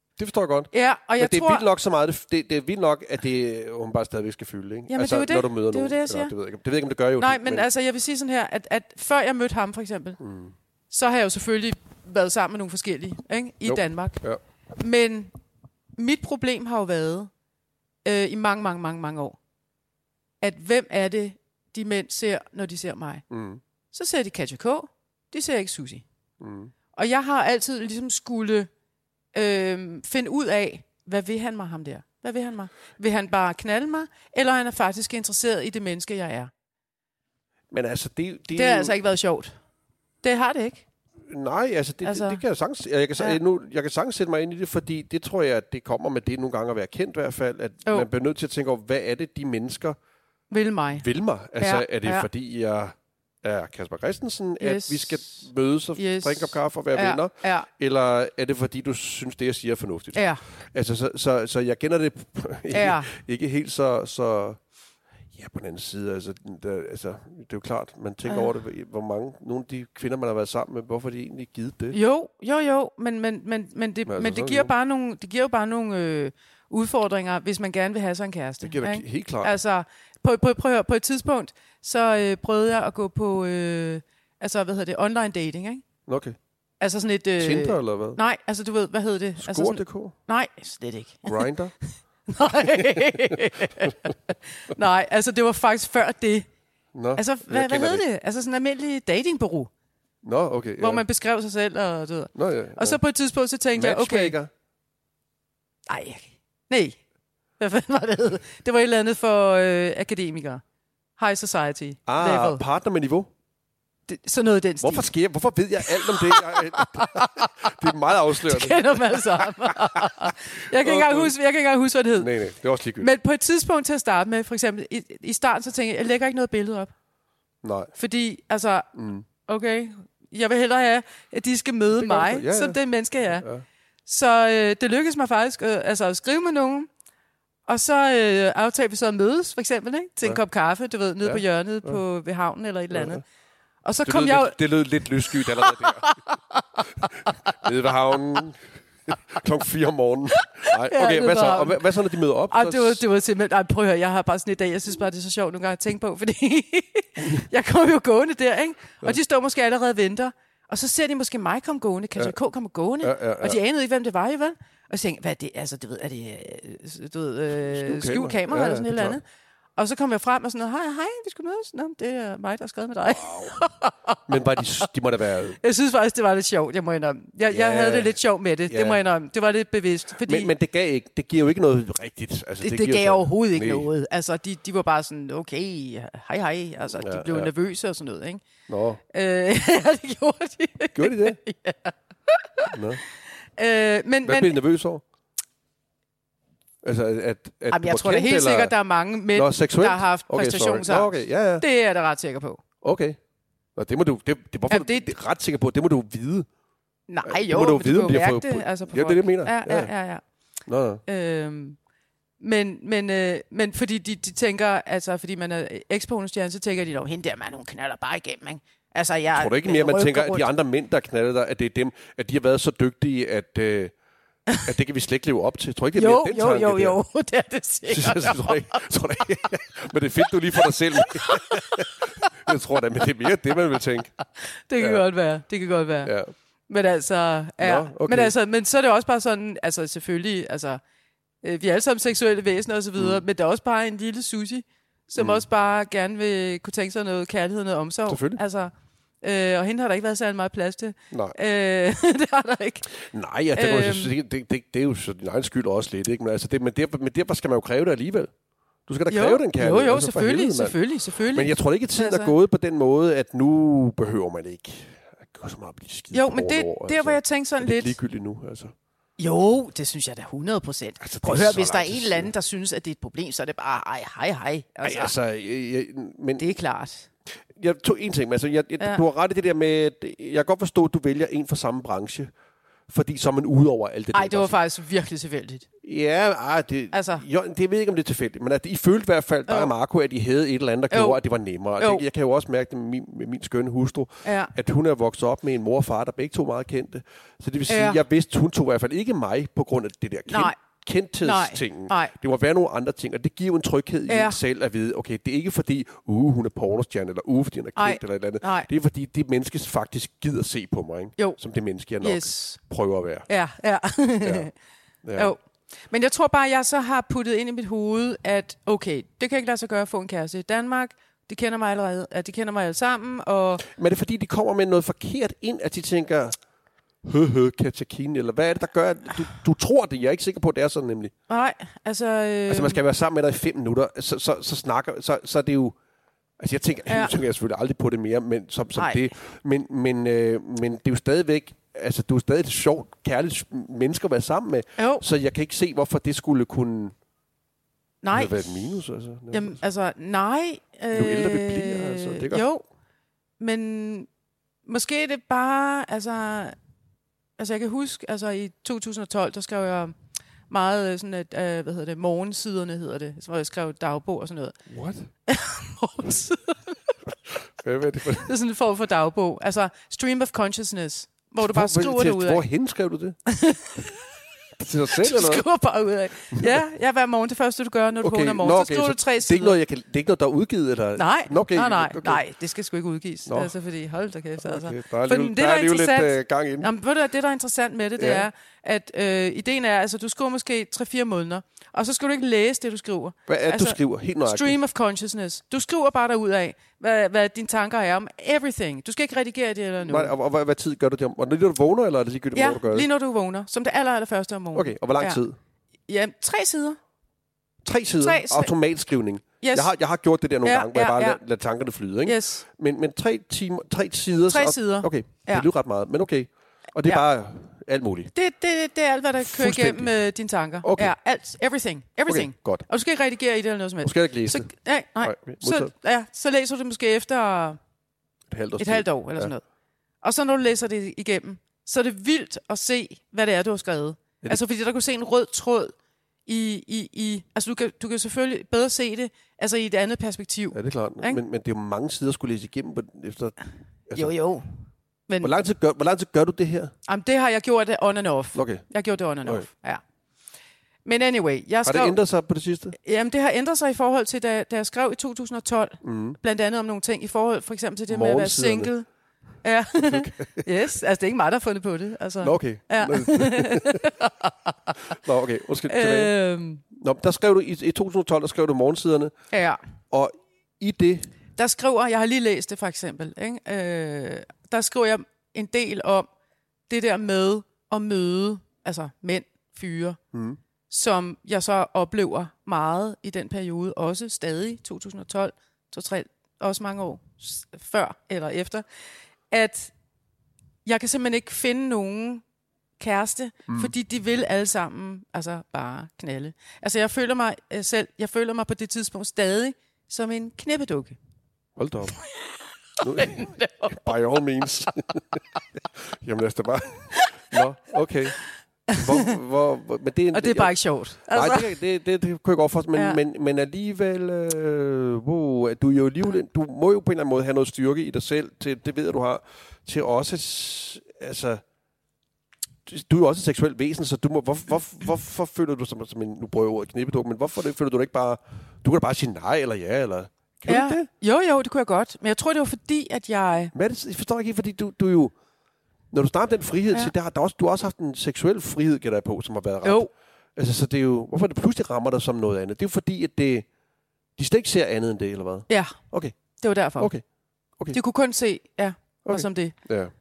Det forstår jeg godt. ja, og jeg men det tror... er vildt nok så meget, det, det, det er vildt nok, at det hun bare stadigvæk skal fylde, ikke? Altså, Jamen, det er jo det. når du møder Det er jo nogen. det, jeg Eller, siger. Det ved, jeg ikke, det ved jeg ikke, om det gør jo. Nej, det, men, men altså, jeg vil sige sådan her, at, at før jeg mødte ham, for eksempel, Mm. så har jeg jo selvfølgelig været sammen med nogle forskellige ikke? i Jo. jo. Danmark. Ja. Men mit problem har jo været øh, i mange, mange, mange, mange år, at hvem er det, de mænd ser, når de ser mig? Mm. Så ser de Katja K., de ser ikke Susi. Mm. Og jeg har altid ligesom skulle øh, finde ud af, hvad vil han mig ham der? Hvad vil han mig? Vil han bare knalde mig, eller er han er faktisk interesseret i det menneske, jeg er? Men altså, det, det, Det har jo- altså ikke været sjovt. Det har det ikke. Nej, altså, det, altså. Altså. det, det kan jeg sagtens... Jeg kan, ja. Ja. nu, jeg kan sagtens sætte mig ind i det, fordi det tror jeg, at det kommer med det nogle gange at være kendt i hvert fald, at Jo. man bliver nødt til at tænke over, hvad er det, de mennesker Vil mig. vil mig? Altså, ja. Ja, er det ja. fordi, jeg er Kasper Christensen, yes. Yes. at vi skal mødes og yes. Yes. drikke op kaffe og være ja. venner? Ja, ja, Eller er det fordi, du synes, det jeg siger er fornuftigt? ja, Altså, så, så, så jeg kender det ikke, Ja. ikke helt så, så... Ja, på den anden side, altså, der, altså det er jo klart, man tænker ja. Ja. over det, hvor mange, nogle af de kvinder, man har været sammen med, hvorfor har de egentlig givet det? Jo, jo, jo, men, men, men, men, det, Men altså, men, så er det, det giver jo- bare nogle, det giver jo bare nogle øh, udfordringer, hvis man gerne vil have sig en kæreste. Det giver da ikke? helt klart. Altså, på, på, prøv at høre, på et tidspunkt, så øh, prøvede jeg at gå på, øh, altså, hvad hedder det, online dating, ikke? Okay. Altså sådan et... Øh, Tinder eller hvad? Nej, altså du ved, hvad hedder det? Altså, sådan, Score.dk? nej, slet ikke. Grinder? Nej. nej, altså det var faktisk før det. Nå, Altså, jeg hvad, hvad kender hed ikke. det? Altså sådan en almindelig datingbureau, ja. Nå, okay. hvor ja. man beskrev sig selv og du ved. Nå, ja, Og så på et tidspunkt, så tænkte jeg, okay, Matchmaker? Nej, nej. Hvad fanden var det? hed? Det var et eller andet for øh, akademikere. High society. Ah, level. partner med niveau. Det, sådan noget i den stil. Hvorfor sker Hvorfor ved jeg alt om det? Jeg, det er meget afslørende. kender man sammen? jeg, kan ikke engang huske, jeg kan ikke engang huske, hvad det hed. Nej, nej, det er også ligegyldigt. Men på et tidspunkt til at starte med, for eksempel i, i starten, så tænkte jeg, jeg lægger ikke noget billede op. Nej. Fordi, altså, Mm. okay, jeg vil hellere have, at de skal Det møde kan jeg mig, godt- ja, ja. som den menneske jeg er. Ja. Ja. Så øh, det lykkedes mig faktisk øh, altså at skrive med nogen, og så øh, aftalte vi så at mødes, for eksempel, ikke? til ja. Ja. en kop kaffe, du ved, nede Ja. ja. på hjørnet ja. på, ved havnen eller et eller Ja, andet. ja. Og så Det, kom lød jeg jo... lidt, det lød lidt lysskyet allerede der. Nede ved havnen. Klokken 4 om morgenen. Nej, Ja, okay, nede hvad ved så? Og havnen. hvad, hvad så, når de møder op? Ej, Så- det var, det var simpelthen... Ej, prøv at høre, jeg har bare sådan i dag, jeg synes bare, det er så sjovt nogle gange at tænke på, fordi jeg kommer jo gående der, ikke? Og de står måske allerede og venter, og så ser de måske mig komme gående, Katja K. komme gående, Ja, ja, ja. og de anede ikke, hvem det var, jo vel? Og så tænkte, jeg, hvad er det, altså, du ved, er det, øh, du ved, Skjult øh, kamera. skjult kamera Ja, eller ja, sådan et det eller er andet? Og så kom jeg frem og sådan noget, hej, hej, vi skal mødes. Nå, men det er mig, der har skrevet med dig. Men var de, s- de må da være... Jeg synes faktisk, det var lidt sjovt, jeg må indrømme. Jeg, Ja. jeg havde det lidt sjovt med det, Ja. det må jeg indrømme. Det var lidt bevidst, fordi... Men, men det, gav ikke, det giver jo ikke noget rigtigt. Altså, det, det, giver gav så- overhovedet ikke Nej. noget. Altså, de, de var bare sådan, okay, hej hej. Altså, ja, Ja, de blev ja. ja. nervøse og sådan noget, ikke? Nå, Øh, ja, det gjorde de. gjorde de det? Nå. Øh, Hvad men men bliver du nervøs over? Altså, at, at du jamen, var jeg tror da kendt, helt eller- sikkert, der er mange mænd, Nå, seksuelt? der har haft okay, sorry. præstationsangst. Nå, okay, ja, ja. Det er jeg da ret sikker på. Okay. Nå, det må du, det, det, hvorfor, Jamen, det, det, det- er ret sikker på, det må du vide. Nej, Ja, Øh, det jo, må du men vide, du om de kan har jo mærke fået- det. Altså, på Ja, det er det, jeg folk. mener. Ja, Ja, ja, ja. ja. Nå, nå. Øhm, Men, men, øh, men fordi de, de tænker, altså fordi man er eksponestjerne, så tænker de dog, hende der mand, hun knaller bare igennem, ikke? Altså, jeg Tror du ikke mere, man rykker tænker, at rundt. de andre mænd, der knaldede dig, at det er dem, at de har været så dygtige, at, øh, at det kan vi slet ikke leve op til? Tror du ikke, det er Jo, mere den jo, tanke jo, der? jo, det er det Synes jeg, sikkert. tror jeg ikke, tror jeg ikke. Men det er fedt, du lige for dig selv. jeg tror da, men det er mere det, man vil tænke. Det kan Ja. ja. godt være, det kan godt være. Ja. Ja. Men altså, ja. Nå, okay. men altså, men så er det også bare sådan, altså selvfølgelig, altså, øh, vi er alle sammen seksuelle væsener og så videre, mm. men der er også bare en lille sushi, som mm. også bare gerne vil kunne tænke sig noget kærlighed og noget omsorg. Selvfølgelig. Altså, øh, og hende har der ikke været særlig meget plads til. Nej. Øh, det har der ikke. Nej, ja, det, øhm. Øhm. det, det, det, det, er jo så din egen skyld også lidt. Ikke? Men, altså, det, men, der, men derfor skal man jo kræve det alligevel. Du skal da kræve den kærlighed. jo, jo, altså, for selvfølgelig, helvede, mand. selvfølgelig, selvfølgelig. Men jeg tror ikke, at tiden er Altså- gået på den måde, at nu behøver man ikke at gøre så meget op i de skide altså. jo, men det, pornoer, der hvor jeg tænkte er sådan det ikke lidt... ligegyldigt nu, altså. Jo, det synes jeg da 100 procent. Altså, Altså, det Prøv at er høre, så hvis der er lang tid en eller anden, der synes, at det er et problem, så er det bare, ej, hej, hej. Altså, Altså, Ej, altså jeg, jeg, men Det er klart. jeg tog en ting, men altså, jeg, jeg, ja. Ja. du har ret i det der med, at øh, jeg kan godt forstå, at du vælger en fra samme branche, fordi så er man ude over alt det Nej, det var der. altså. faktisk virkelig tilfældigt. Ja, ej, det, altså. Altså. jo, det, jeg ved ikke, om det er tilfældigt, men at I følte i hvert fald, der Jo. og Marco, at I havde et eller andet, der Jo. gjorde, at det var nemmere. Jo. Det, jeg kan jo også mærke det med min, med min skønne hustru, Ja. at hun er vokset op med en mor og far, der begge to er meget kendte. Så det vil sige, Ja. at jeg vidste, hun tog i hvert fald ikke mig på grund af det der kend, Nej. kendthedstingen. Nej, nej. Det må være nogle andre ting, og det giver jo en tryghed i Ja. en selv at vide, okay, det er ikke fordi, uh, hun er pornostjerne, eller uh, fordi hun er Nej. kendt, eller et eller andet. Nej. Det er fordi, det menneske faktisk gider se på mig, ikke? Jo. som det menneske, jeg nok yes. Yes. prøver at være. Ja, ja. Ja. ja. Jo. Men jeg tror bare, jeg så har puttet ind i mit hoved, at okay, det kan ikke lade sig gøre at få en kæreste i Danmark. De kender mig allerede, at de kender mig alle sammen, og Men er det fordi, de kommer med noget forkert ind, at de tænker, hø, hø, Katakine, eller hvad er det, der gør, at du, du tror det? Jeg er ikke sikker på, at det er sådan nemlig. nej, altså... Øh, Altså, man skal være sammen med dig i fem minutter, så, så, så snakker, så, så er det jo... Altså, jeg tænker, ja. Ja. nu tænker jeg selvfølgelig aldrig på det mere, men som, som Nej. det. Men, men, øh, men det er jo stadigvæk, altså, du er jo stadig et sjovt, kærligt menneske at være sammen med. Jo, Så jeg kan ikke se, hvorfor det skulle kunne nej. have været et minus. Altså. Jamen, altså, nej. Øh, ældre vi bliver, altså, det gør- Jo, men måske er det bare, altså... Altså, jeg kan huske, altså i 2012, der skrev jeg meget øh, sådan et, øh, hvad hedder det, morgensiderne hedder det, hvor jeg skrev dagbog og sådan noget. What? Morgensider. Hvad er det for? det er sådan en form for dagbog. Altså, stream of consciousness, hvor du bare skriver det ud Hvor af. hen skrev du det? til dig selv, Du eller hvad? skriver bare ud af. Ja, ja, hver morgen, det første du gør, når du Okay, vågner om nå, morgenen, okay, så skriver så du tre Det er, sider. ikke noget, jeg kan, det er ikke noget, der er udgivet? Eller? Nej, Nå, okay, nej, nej, okay. nej, det skal sgu ikke udgives. Nå. Altså, fordi, hold da kæft, altså. Okay, der er Fordi alligevel, det, der der er er alligevel lidt øh, interessant- gang ind. Jamen, ved du, hvad, det, der er interessant med det, det Ja. ja. er, at øh, ideen er, altså, du skriver måske 3-4 måneder, og så skal du ikke læse det, du skriver. Hvad er det, du altså, skriver? Helt nøjagtigt. Stream of consciousness. Du skriver bare derud af, hvad, hvad dine tanker er om everything. Du skal ikke redigere det eller Nej, noget. og, og, hvad, hvad tid gør du det om? Og lige når du vågner, eller er det ligegyldigt, Ja, hvornår du gør lige det? når du vågner, som det aller, aller første om morgenen. Okay, og hvor lang Ja. tid? Ja, tre sider. Tre sider. Tre sider. Automatskrivning. Yes, Jeg, har, jeg har gjort det der nogle Ja, gange, hvor jeg ja, bare ja. lader, lader tankerne flyde. Ikke? yes. Men, men tre, timer, tre sider. Tre så- sider. Okay, Ja. det lyder ret meget, men okay. Og det er bare alt muligt. Det, det, det er alt, hvad der kører Fuldstændig. igennem øh, dine tanker. Okay. Ja, alt. Everything. Okay, Everything. godt. Og du skal ikke redigere i det eller noget som Du helst. skal ikke læse Så, det nej, nej. Nej, okay, Så, modtaget. ja, så læser du det måske efter et halvt års et tid. halvt år eller sådan noget. Og så når du læser det igennem, så er det vildt at se, hvad det er, du har skrevet. det- Altså fordi der kan du se en rød tråd i... i, i altså du kan, du kan selvfølgelig bedre se det altså i et andet perspektiv. Ja, det er klart. Ikke? Men, men det er jo mange sider, at skulle læse igennem. På, efter, altså, Jo, jo. Men Hvor lang, tid gør, hvor lang tid gør du det her? jamen, det har jeg gjort det on and off. Okay. Jeg har gjort det on and Okay. off, ja. Men anyway, jeg Har skrev... det ændret sig på det sidste? Jamen, det har ændret sig i forhold til, da, da jeg skrev i 2012, mm. blandt andet om nogle ting, i forhold for eksempel til det med at være Morgensiderne. single. Ja, yes, altså det er ikke mig, der har fundet på det. Altså. Nå, okay. Ja. Nå, okay. Undskyld, tilbage. øhm, Nå, der skrev du i, i 2012, der skrev du morgensiderne, ja. og i det, Der skriver, jeg har lige læst det for eksempel, ikke? Øh, der skriver jeg en del om det der med at møde, altså mænd, fyre, Mm. som jeg så oplever meget i den periode, også stadig 2012, 2003, også mange år s- før eller efter, at jeg kan simpelthen ikke finde nogen kæreste, mm. fordi de vil alle sammen altså bare knalde. Altså jeg føler mig øh, selv, jeg føler mig på det tidspunkt stadig som en knippedukke. hold da op. Nu, by all means. Jamen lad os da bare... Nå, okay. Hvor, hvor, hvor, men det, er en- Og det er bare ikke sjovt. Nej, Altså, det, det, det, det kunne jeg godt forstå, men, ja. Ja. men, men alligevel, øh, wow, at du, er jo alligevel, du må jo på en eller anden måde have noget styrke i dig selv, til, det ved jeg, du har, til også, s- altså, du er jo også et seksuelt væsen, så du må, hvor, hvor, hvorfor føler du som, som en, nu bruger jeg ordet knippeduk, men hvorfor det, føler du dig ikke bare, du kan da bare sige nej eller ja, eller, kan ja. Ja. du ikke det? Jo, jo, det kunne jeg godt. Men jeg tror, det var fordi, at jeg... Hvad er det, jeg forstår ikke helt, fordi du, du er jo, når du snakker om den frihed, ja. Ja. til, der, har- der er også, du har også haft en seksuel frihed, gætter jeg på, som har været ramt. Jo, Altså, så det er jo... Hvorfor det pludselig rammer dig som noget andet? Det er jo fordi, at det, de slet ikke ser andet end det, eller hvad? ja. Okay. Det var derfor. Okay. De kunne kun se, ja, okay. Okay. og som det. Ja.